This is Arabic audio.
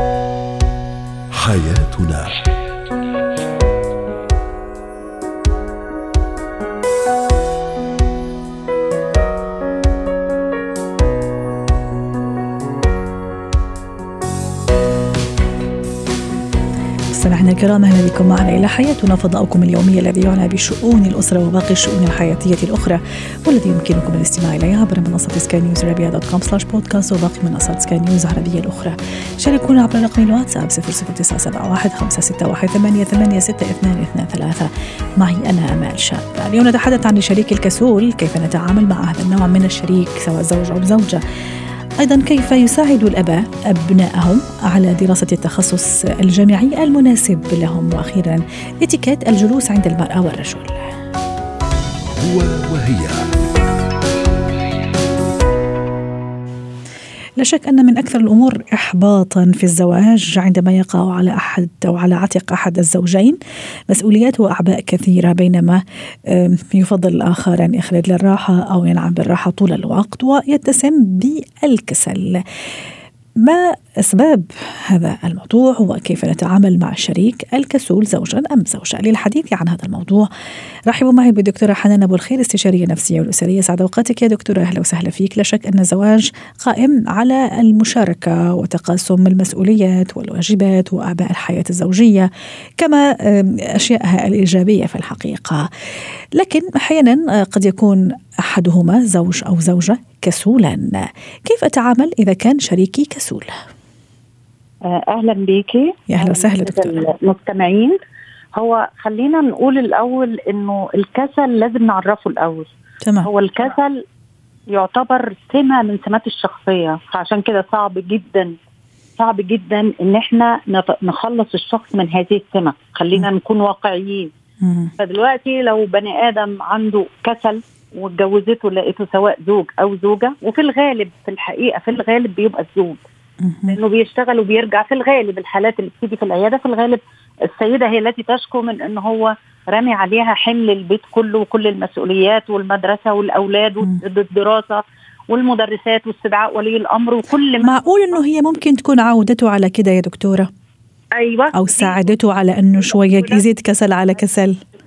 حياتنا. الكرام أهلا بكم معنا إلى حياتنا فضاؤكم اليومي الذي يعنى بشؤون الأسرة وباقي الشؤون الحياتية الأخرى والذي يمكنكم الاستماع اليه عبر منصة سكاي نيوز عربيه دوت كوم سلاش بودكاست وباقي منصات سكاي نيوز العربية الأخرى. شاركونا عبر رقم الواتساب 00971 561 886223 معي أنا أمال شاب. اليوم نتحدث عن الشريك الكسول كيف نتعامل مع هذا النوع من الشريك سواء زوج أو زوجة. أيضا كيف يساعد الاباء أبنائهم على دراسة التخصص الجامعي المناسب لهم؟ وأخيرا إتيكيت الجلوس عند المرأة والرجل. هو وهي. لا شك أن من أكثر الأمور إحباطا في الزواج عندما يقع على أحد أو على عاتق أحد الزوجين مسؤوليات وأعباء كثيرة بينما يفضل الآخر أن يخلد للراحة أو ينعم بالراحة طول الوقت ويتسم بالكسل. ما أسباب هذا الموضوع وكيف نتعامل مع الشريك الكسول زوجا أم زوجة؟ للحديث عن هذا الموضوع رحبوا معي بالدكتورة حنان أبو الخير استشارية نفسية والأسرية. سعد أوقاتك يا دكتورة أهلا وسهلا فيك. لا شك أن الزواج قائم على المشاركة وتقاسم المسؤوليات والواجبات وأعباء الحياة الزوجية كما أشيائها الإيجابية في الحقيقة. لكن أحيانا قد يكون أحدهما زوج أو زوجة كسولا. كيف أتعامل إذا كان شريكي كسول؟ أهلا بيكي. يا أهلا وسهلا دكتور. المستمعين هو خلينا نقول الأول إنه الكسل لازم نعرفه الأول. تمام. هو الكسل يعتبر سمة من سمات الشخصية فعشان كده صعب جدا صعب جدا إن إحنا نخلص الشخص من هذه السمة. خلينا م. نكون واقعيين. م. فدلوقتي لو بني آدم عنده كسل واتجوزته لقيته سواء زوج أو زوجة وفي الغالب في الحقيقة في الغالب بيبقى الزوج. لأنه بيشتغل وبيرجع في الغالب الحالات اللي بتيجي في العيادة في الغالب السيدة هي التي تشكو من إن هو رامي عليها حمل البيت كله وكل المسؤوليات والمدرسة والأولاد والدراسه والمدرسات واستدعاء ولي الأمر وكل معقول إنه هي ممكن تكون عودته على كده يا دكتورة؟ أيوه. أو ساعدته على إنه شوية يزيد كسل على كسل؟